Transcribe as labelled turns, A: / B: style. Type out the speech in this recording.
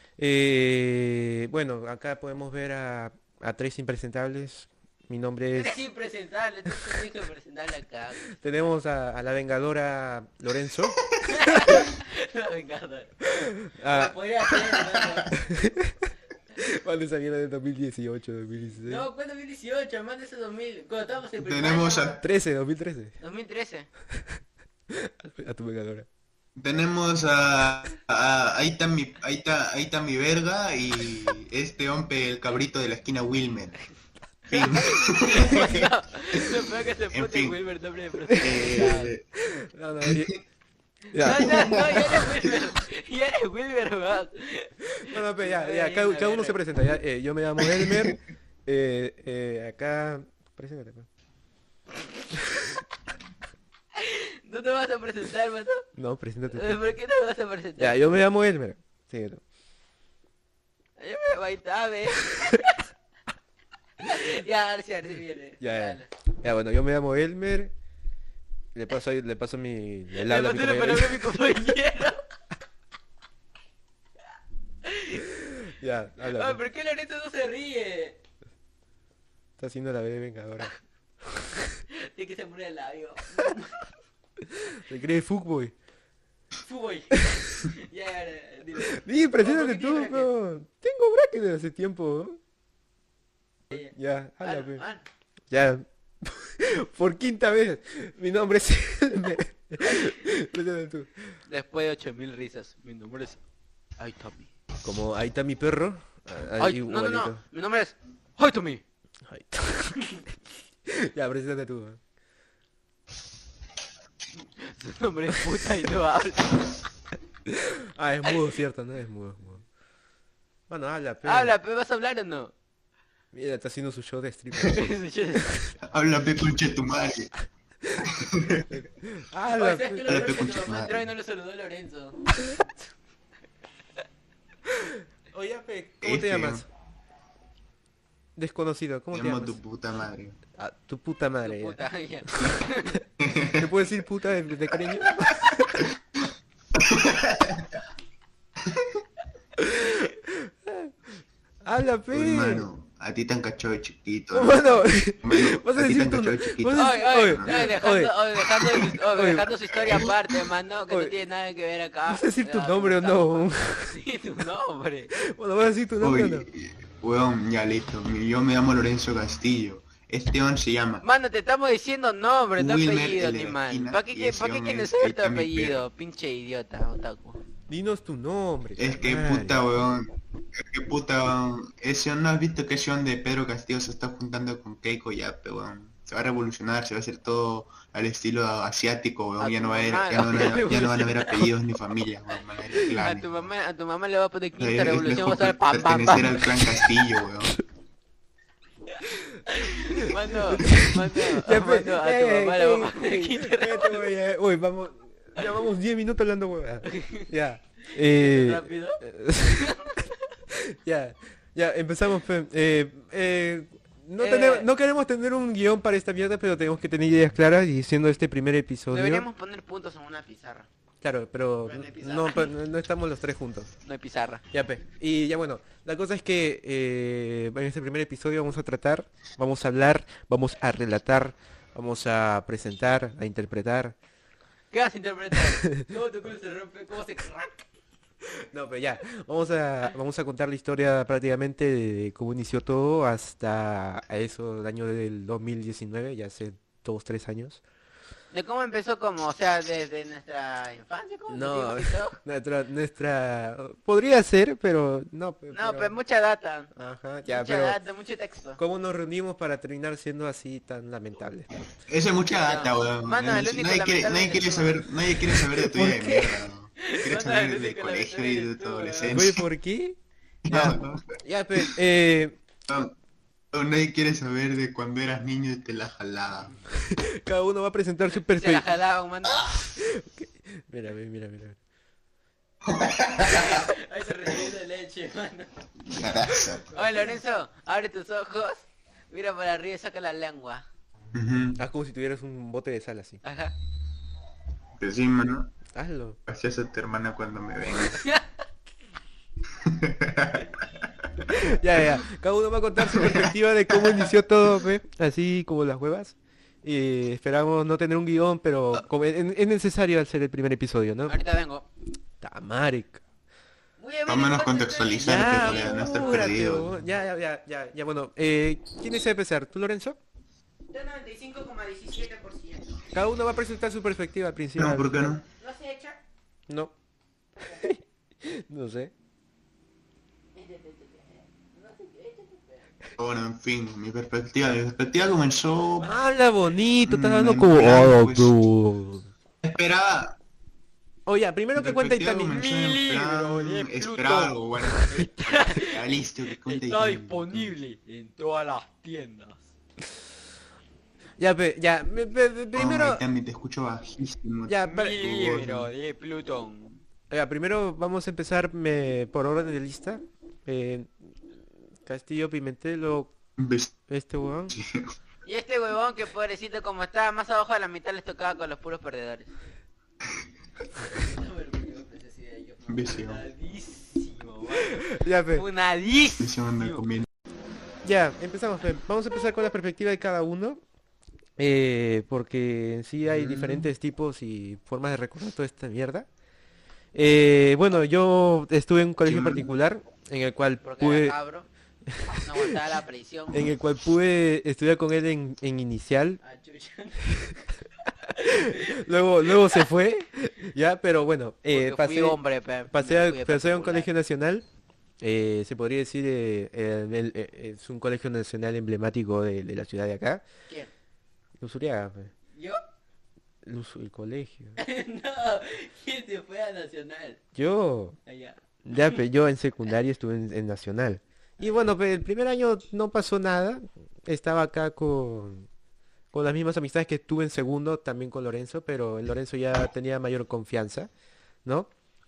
A: Eh, bueno, acá podemos ver a, a tres impresentables. Mi nombre es...
B: Tú eres hijo impresentable acá.
A: Tenemos a, a la vengadora Lorenzo.
B: No, me encanta.
A: A,
B: Podría ser,
A: ¿Cuándo salió de 2018, 2016?
B: ¿no? ¿cuándo 2018? Más de ese 2000. Cuando estábamos en primaria.
C: Tenemos a,
A: 13, 2013.
B: 2013.
A: A tu vengadora.
C: tenemos a, a- ahí está mi, ahí está, ahí está mi verga y este hombre, el cabrito de la esquina Wilmer. Fin.
B: No, lo peor que se
C: En
B: pone
C: fin.
B: Wilmer nombre de presentado.
C: Eh,
A: No, no,
B: No,
A: ya.
B: no, no, ya eres Wilmer. Ya eres Wilmer, weón.
A: No, no, pero ya, ya, cada, cada uno se presenta. Ya, eh, yo me llamo Elmer. eh, eh, acá. Preséntate, pues.
B: ¿No te vas a presentar, mano?
A: No, preséntate.
B: Eh. ¿Por qué no me vas a presentar?
A: Ya, yo me llamo Elmer. Sí, no.
B: Yo me baitaba, ve. Ya, sí, ahora sí viene.
A: Ya, ya. Ya, bueno, yo me llamo Elmer. Le paso ahí, le paso mi. El
B: Le
A: habla a mi
B: pasé la
A: compañero.
B: palabra a mi compañero.
A: Ya,
B: Ah,
A: habla. pues.
B: ¿por qué Lorenzo no se ríe?
A: Está haciendo la bebé vengadora.
B: Tiene que se muere el labio.
A: Se cree fuckboy.
B: Fútbol. Ya, ya, ya, dile.
A: Di, preséntate
B: ¿por qué
A: tú,
B: tiene
A: no. Tengo bracket desde hace tiempo. ¿no? Ya, pues.
B: ah,
A: Ya. Por quinta vez. Mi nombre es.
B: Después de 8000 risas, mi nombre es Ay Tommy.
A: Como ahí está mi perro.
B: no, no, no, mi nombre es. Ay.
A: ya, preséntate tú. ¿eh?
B: Su nombre es puta y no habla.
A: Ah, es mudo, cierto, no es mudo, es mudo. Bueno, habla, pero.
B: Habla, pero vas a hablar o no?
A: Mira, está haciendo su show de strip.
C: habla pe conche tu madre.
A: habla,
B: Oye, ¿sabes que
A: pe.
B: lo
C: Habla,
B: peor es que
C: concha
B: tu
C: madre.
B: no lo saludó Lorenzo?
A: Oye, pe, ¿cómo te llamas? Desconocido, ¿cómo te
C: Llamo
A: llamas?
C: tu puta madre.
A: Ah, tu puta madre.
B: Tu puta.
A: ¿Te puedo decir puta de, de cariño? Habla, pe.
C: Hermano, a ti te han cachado de chiquito. ¿no? Hermano,
A: vas a
C: a
A: decir tu
B: Oye, oye,
A: oye,
B: oye, dejando,
A: oye,
B: oye, dejando, su- oye,
A: Oye.
B: dejando su historia aparte, mano, que
A: Oye.
B: no tiene nada que ver acá.
A: ¿Vas a decir tu nombre o no?
B: Sí, tu nombre.
A: Bueno, vas a decir tu nombre o no.
C: Oye, weón, ya listo. Yo me llamo Lorenzo Castillo. Este on se llama.
B: Mano, te estamos diciendo nombre, no
C: Wilmer,
B: apellido,
C: esquina,
B: ¿Para qué,
C: y
B: qué-
C: ese
B: ¿para qué
C: hombre
B: quieres
C: es
B: saber tu apellido? Pinche idiota, otaku.
A: Dinos tu nombre.
C: Es que puta weón. Que puta, weón. Ese, ¿no has visto que ese de Pedro Castillo se está juntando con Keiko ya, pero weón? Se va a revolucionar, se va a hacer todo al estilo asiático, weón.
B: A
C: Ya
B: tu
C: no, va a haber, ya, no, van a- ya no van a haber apellidos ni familias, weón. Van a haber
B: A
C: clanes,
B: tu
C: weón.
B: mamá, a tu mamá le va a poner quinta revolución, va a estar pam pam pam.
C: al clan Castillo, weón.
B: Mano, mano, mano, a tu
A: eh,
B: mamá le va a
A: eh,
B: poner
A: eh,
B: quinta
A: Uy, vamos. Ya vamos 10 minutos hablando huevada. Ya. Eh,
B: rápido.
A: ya, ya, empezamos. Eh, eh, no,
B: Eh.
A: tenemos- no queremos tener un guion para esta mierda, pero tenemos que tener ideas claras y siendo este primer episodio.
B: Deberíamos poner puntos en una pizarra.
A: Claro, pero
B: no
A: estamos los tres juntos.
B: No hay pizarra.
A: Ya, pe. Y ya bueno, la cosa es que eh, en este primer episodio vamos a tratar, vamos a hablar, vamos a relatar, vamos a presentar, a interpretar.
B: ¿Qué vas a interpretar? ¿Cómo tu culo se rompe? ¿Cómo se crack?
A: No, pero ya, vamos a, vamos a contar la historia prácticamente de cómo inició todo hasta a eso, el año del 2019, ya hace dos, tres años.
B: ¿De cómo empezó como? O sea, desde nuestra infancia, ¿cómo
A: No, nuestra, nuestra, podría ser, pero no. pe-
B: No, pues mucha data.
A: Ajá, ya,
B: mucha
A: pero
B: data, mucho texto.
A: ¿cómo nos reunimos para terminar siendo así tan lamentables?
C: Eso es mucha data, weón.
B: Único
C: nadie, quiere,
B: lamentable
C: nadie quiere saber, nadie quiere saber de tu vida de mierda,
B: único
C: colegio y de tu adolescencia.
A: ¿por qué?
C: No, no.
A: Ya, pero, eh,
C: No, nadie quiere saber de cuando eras niño y te la jalaba.
A: cada uno va a presentar su
B: Se la
A: perspectiva.
B: jalaban, mano.
A: Mira, mira, mira, mira.
B: Ahí se recibe de leche, mano. Oye, Lorenzo, abre tus ojos. Mira para arriba y saca la lengua.
C: Ujú.
A: Haz como si tuvieras un bote de sal así.
B: Ajá.
C: Pues sí, mano.
A: Hazlo.
C: Gracias a tu hermana cuando me venga.
A: Ya, ya. Cada uno va a contar su perspectiva de cómo inició todo, pe, así como las huevas. Y esperamos no tener un guion, pero como es, es necesario hacer el primer episodio, ¿no?
B: Ahorita vengo.
A: Tamaric.
C: Más o menos contextualizar.
A: Ya,
C: que no estar perdido.
A: ya, ya, ya, ya, ya, bueno. Eh, ¿Quién desea empezar? ¿Tú, Lorenzo?
B: Yo 95,17%.
A: Cada uno va a presentar su perspectiva al principio.
C: No, ¿por qué no?
B: ¿No se echa?
A: No. no sé.
C: Bueno, en fin, mi perspectiva, mi perspectiva comenzó...
A: Habla bonito, estás
C: Mm,
A: dando
C: en
A: como... Oh,
C: pues,
A: tú.
C: Esperaba...
A: Oye, primero que cuenta y también.
C: Esperaba algo, bueno. Listo, que
B: Está disponible en todas las tiendas.
A: Ya, pe, ya, me- pe- pe-
C: Oh,
A: primero...
C: my God, te escucho bajísimo.
A: Ya, pero-
B: libro de Plutón.
A: Ya, primero vamos a empezar me- por orden de lista. Eh, Castillo Pimentel o este weón.
B: Y este huevón que pobrecito como estaba más abajo de la mitad les tocaba con los puros perdedores.
A: Ya,
B: Funadísimo.
A: Ya, empezamos. pe. Vamos a empezar con la perspectiva de cada uno. Eh, porque en sí hay
C: Mm.
A: diferentes tipos y formas de recordar toda esta mierda. Eh, bueno, yo estuve en un colegio
C: Sí.
A: particular en el cual
B: Porque
A: pude...
B: cabro. No la presión.
A: en el cual pude estudiar con él en, en inicial.
B: Ah.
A: Luego, luego se fue, ya, pero bueno, eh, pasé,
B: hombre, pe.
A: pasé, a, pasé a un
B: particular.
A: colegio nacional. eh, se podría decir, eh, eh, el- eh, es un colegio nacional emblemático de, de la ciudad de acá.
B: ¿Quién?
A: Luzuriaga, pe.
B: ¿Yo?
A: Luz- el colegio.
B: no, ¿quién se fue a Nacional?
A: Yo,
B: Allá.
A: ya, pe, yo en secundaria estuve en, en nacional. Y bueno, pe, el primer año no pasó nada. Estaba acá con, con las mismas amistades que tuve en segundo, también con Lorenzo, pero en Lorenzo ya tenía mayor confianza, ¿no?